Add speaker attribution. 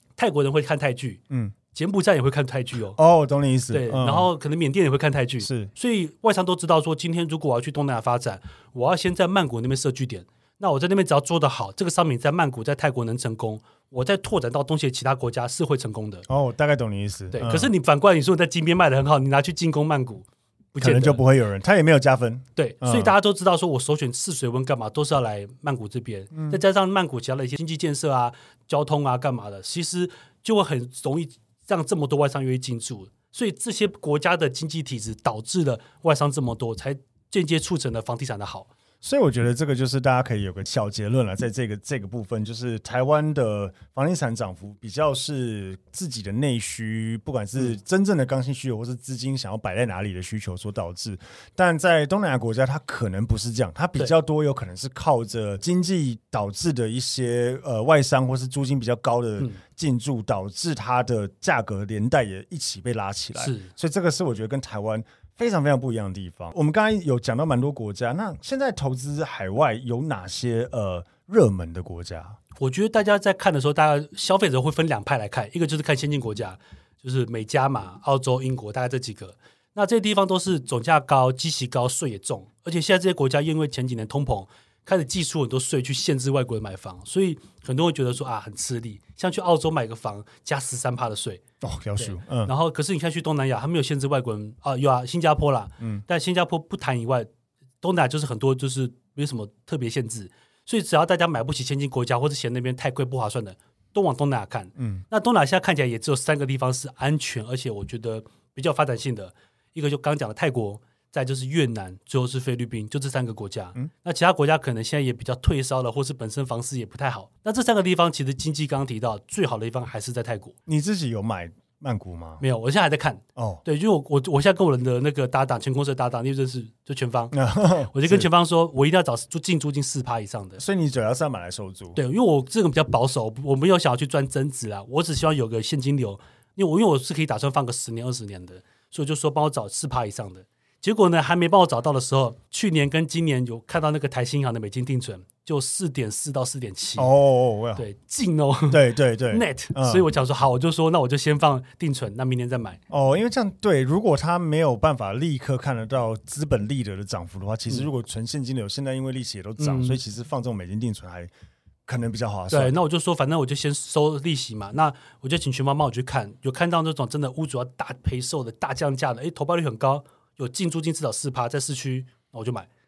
Speaker 1: 泰国人会看泰剧，
Speaker 2: 嗯，
Speaker 1: 柬埔寨也会看泰剧哦，
Speaker 2: 哦，我懂你意思。
Speaker 1: 对，
Speaker 2: 嗯
Speaker 1: 然后可能缅甸也会看泰剧，
Speaker 2: 是
Speaker 1: 所以外商都知道说，今天如果我要去东南亚发展，我要先在曼谷那边设据点。那我在那边只要做得好，这个商品在曼谷、在泰国能成功，我再拓展到东协其他国家是会成功的。
Speaker 2: 哦，我大概懂你意思。
Speaker 1: 对，
Speaker 2: 嗯
Speaker 1: 可是你反过来，你说你在金边卖的很好，你拿去进攻曼谷，不
Speaker 2: 可
Speaker 1: 见
Speaker 2: 能
Speaker 1: 得
Speaker 2: 就不会有人，他也没有加分。
Speaker 1: 对，
Speaker 2: 嗯
Speaker 1: 所以大家都知道，说我首选试水温干嘛，都是要来曼谷这边。再加上曼谷其他的一些经济建设啊、交通啊、干嘛的，其实就会很容易让这么多外商愿意进驻。所以这些国家的经济体制导致了外商这么多，才间接促成了房地产的好。
Speaker 2: 所以我觉得这个就是大家可以有个小结论了，在这个这个部分，就是台湾的房地产涨幅比较是自己的内需，不管是
Speaker 1: 嗯
Speaker 2: 真正的刚性需求，或是资金想要摆在哪里的需求所导致。但在东南亚国家，它可能不是这样，它比较多有可能是靠着经济导致的一些呃外商或是租金比较高的
Speaker 1: 嗯
Speaker 2: 进驻，导致它的价格连带也一起被拉起来。
Speaker 1: 是
Speaker 2: 所以这个是我觉得跟台湾非常非常不一样的地方。我们刚才有讲到蛮多国家，那现在投资海外有哪些呃热门的国家？
Speaker 1: 我觉得大家在看的时候，大家消费者会分两派来看，一个就是看先进国家，就是美加嘛、澳洲、英国，大概这几个。那这些地方都是总价高、基息高、税也重，而且现在这些国家因为前几年通膨，开始寄出很多税去限制外国人买房，所以很多人会觉得说啊很吃力。像去澳洲买个房加十三趴的税，
Speaker 2: 哦，要
Speaker 1: 对
Speaker 2: 数，嗯，
Speaker 1: 然后可是你看去东南亚，他没有限制外国人啊，有啊，新加坡啦，
Speaker 2: 嗯
Speaker 1: 嗯，但新加坡不谈以外，东南亚就是很多就是没有什么特别限制，所以只要大家买不起先进国家或者嫌那边太贵不划算的，都往东南亚看。
Speaker 2: 嗯
Speaker 1: 嗯，那东南亚现在看起来也只有三个地方是安全，而且我觉得比较有发展性的，一个就刚讲的泰国。再就是越南，最后是菲律宾，就这三个国家。
Speaker 2: 嗯
Speaker 1: 那其他国家可能现在也比较退烧了，或是本身房市也不太好。那这三个地方其实经济刚刚提到最好的地方还是在泰国。
Speaker 2: 你自己有买曼谷吗？
Speaker 1: 没有，我现在还在看，
Speaker 2: 哦，
Speaker 1: 对，因为我我我现在跟我的那个搭档，全公司的搭档，因为认识就全方，我 就跟
Speaker 2: 嗯是
Speaker 1: 全方说，我一定要找租进租金四趴以上的。
Speaker 2: 哦所以你主要是要买来收租，
Speaker 1: 对，因为我这个比较保守，我不我没有想要去赚增值啊，我只希望有个现金流，因为我因为我是可以打算放个十年二十年的，所以我就说帮我找四趴以上的。结果呢，还没帮我找到的时候，去年跟今年有看到那个台新银行的美金定存就四点四到四点七
Speaker 2: 哦，，哦，我要，
Speaker 1: 对，近哦
Speaker 2: 对对对
Speaker 1: ，net，、
Speaker 2: 嗯
Speaker 1: 所以我想说好，我就说那我就先放定存，那明年再买。
Speaker 2: 哦，因为这样对，如果他没有办法立刻看得到资本利得的涨幅的话，其实
Speaker 1: 嗯
Speaker 2: 如果纯现金流现在因为利息也都涨，
Speaker 1: 嗯
Speaker 2: 所以其实放这种美金定存还可能比较划算
Speaker 1: 对，。那我就说，反正我就先收利息嘛。那我就请全妈帮我去看，有看到那种真的屋主要大赔售的大降价的，诶，投报率很高，有净租金至少四趴，在市区，那我就买。